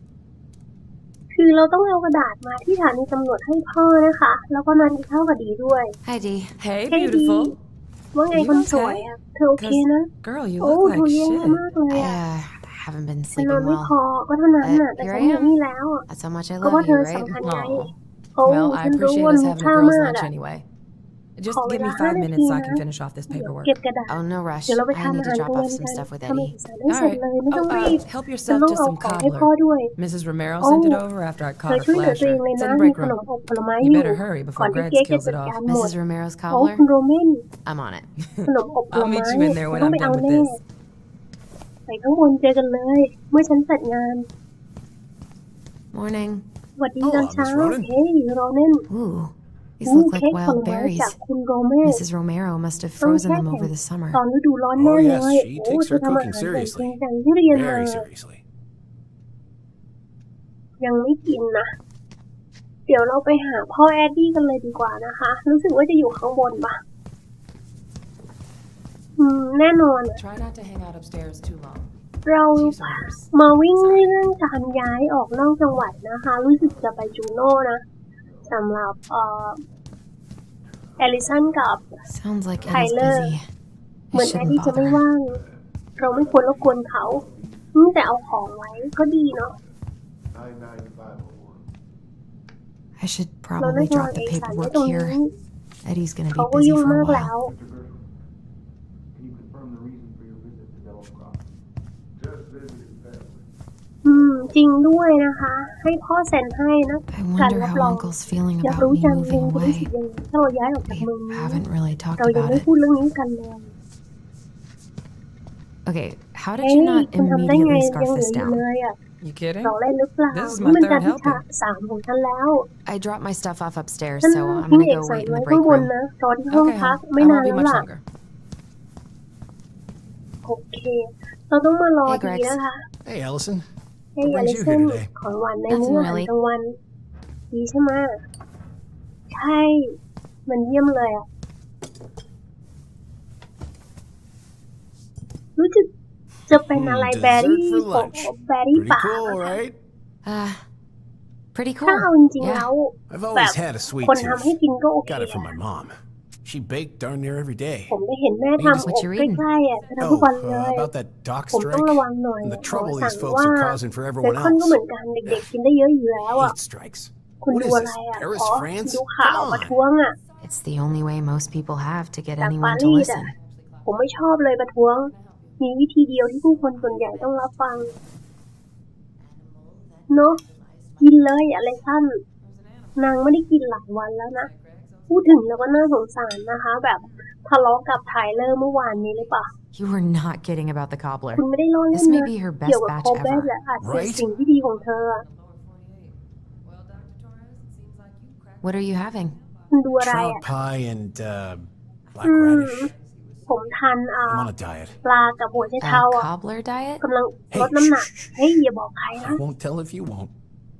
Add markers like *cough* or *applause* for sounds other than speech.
คือเราต้องเอากระดาษมาที่สถานีตำรวจให้พ่อนะคะ แล้วก็นัดกินข้าวกับดีด้วย Hi, Dee. Hey, Hey, beautiful. ว่าไง You คนส okay? วยอะเธอโอเคนะ Girl, you โอ้ look เธอ like แย่ shit. มากเลย I อะ uh, haven't been ฉันนอน sleeping ไม่พอ well. ก็เท่านั้นน่ะ Uh, แต่ here ฉัน I อยู่ am. นี่แล้วอะ That's how much I เพราะว่า love เธ you, อ right? สำคัญไง Aw. โอ้ well, I appreciate us having a girls' lunch anyway. Just give me five minutes so I can finish off this paperwork. Oh, no rush. I need to drop off some stuff with Eddie. All right. Oh, uh, help yourself to some cobbler. Mrs. Romero sent it over after I caught a flasher. It's in the break room. You better hurry before Greg's kills it off. Mrs. Romero's cobbler? I'm on it. *laughs* I'll meet you in there when I'm done with this. Morning. สวัสดี Hello, ตอนเช้า Miss Ronan. เฮ้ยโรเนน Ooh, these อู้ look เค้ก like ผล wild ไม้ berries. จากคุณโรเมน Mrs. Romero must have frozen them over the summer. ตอนฤดูร้อนแน่ Oh, เล yes, ย she โอ้ takes เธอ her ทำอา cooking หารอย่างจริง seriously. จังที่เรียนมา Very seriously. ยังไม่กินนะ เดี๋ยวเราไปหาพ่อแอดดี้กันเลยดีกว่านะคะ รู้สึกว่าจะอยู่ข้างบนปะอืม แน่นอนอะ Try not to hang out upstairs too long. เรา Chief's orders. มาวิ่งเรื่องการย้ายออกนอกจังหวัดนะคะ รู้สึกจะไปจูโน่นะสำหรับเอ่อเอลิสันกับ Sounds like Eddie's Tyler. busy. เหมือ I นแอดดี้ shouldn't จะไม่ bother. ว่าง เราไม่ควรรบกวนเขาอืมแต่เอาของไว้ก็ดีเนาะ I should เราได้ probably วาง drop เอ the กสารไว้ paperwork ตรงนี้ here. Eddie's gonna เขา be ก็ busy ยุ่ง for a มากแล้ว while. Can you confirm the reason for your visit to Delaware Cross? Just visiting family. อืม จริงด้วยนะคะ ให้พ่อเซ็นให้นะ I การ wonder รับ how รอง Uncle's feeling อยาก about รู้ me จังลุ moving งจะรู้สึก away. ยังไงถ้าเราย้ายออกจากเมือง We นี้ haven't really talked เรายัง about ไม่ it. พูดเรื่องนี้กันเลย Okay, how did เฮ้ย you not คุณทำได้ไง immediately ยัง scarf เหลือ this อยู่ down? เลยอะ You kidding? เราเล่นหรือเปล่า This is นี่ my มัน third การที่ helping. สามของฉันแล้ว I dropped my stuff off upstairs, ฉัน so I'm ทิ้ง gonna เอก go สาร wait in ไว้ the ข้าง break บน room. นะรอที่ห้อง Okay, พัก I ไม่ won't นาน be แล้ว much ล่ะ longer. โอเค เราต้องมารอ Hey, ดี Grex. นะคะ Hey, Allison. ให้อ What ลิ brings you เซน here today? ของหวานใน Nothing มื้ออาหาร really. กลางวัน ดีใช่ไหมใช่ มันเยี่ยมเลยอะรู้สึกจะเป็น Hmm, อะไร dessert แบรี่ for ของ lunch. แบรี่ Pretty ป่า cool, นะคะ right? Uh, pretty ถ้า cool. เอาจริงๆ Yeah. แล้ว I've always had a sweet คนทำให้ tooth. กินก็โอเค Got it from อะ my mom. She baked darn near every day. ผมได้เห็นแม่ทำอบ What you ใ reading? กล้ๆอะจะทำทุก Oh, วันเล uh, ย about that dock ผมต้อง strike ระวังหน่อย and the ขอ trouble สั่ง these folks ว่า are causing for เบ everyone คอนก็เหมือน else. กันเด็กๆกินได้เยอะอยู่แล้วอะ Hate strikes. คุณ What ดู is อะไร this? อะ Paris, อ๋อ France? ดูข่าว Come ประ on. ท้วงอะ It's the only way most people have to get จากปา anyone to รีสอะ listen. ผมไม่ชอบเลยประท้วง มีวิธีเดียวที่ผู้คนส่วนใหญ่ต้องรับฟัง เนาะกินเลยอะไรสั้น นางไม่ได้กินหลายวันแล้วนะ พูดถึงแล้วก็น่าสงสารนะคะ แบบทะเลาะกับไทเลอร์เมื่อวานนี้หรือเปล่า You were not kidding about the cobbler. คุณไม่ได้ล้อเล่น This may นะ be her เกี่ยว best กับ batch โคเบส ever. และอาจเป็น Right? สิ่งที่ดีของเธออะ What are you having? คุณดูอะไร Trout อะ pie and uh, black Hmm. radish. ผมทานอ่า I'm on a diet. ปลากับหัวไช A เท้าอะ cobbler diet? กำลังลดน้ำหนัก เฮ้ยอย่าบอกใครนะ I won't tell if you won't.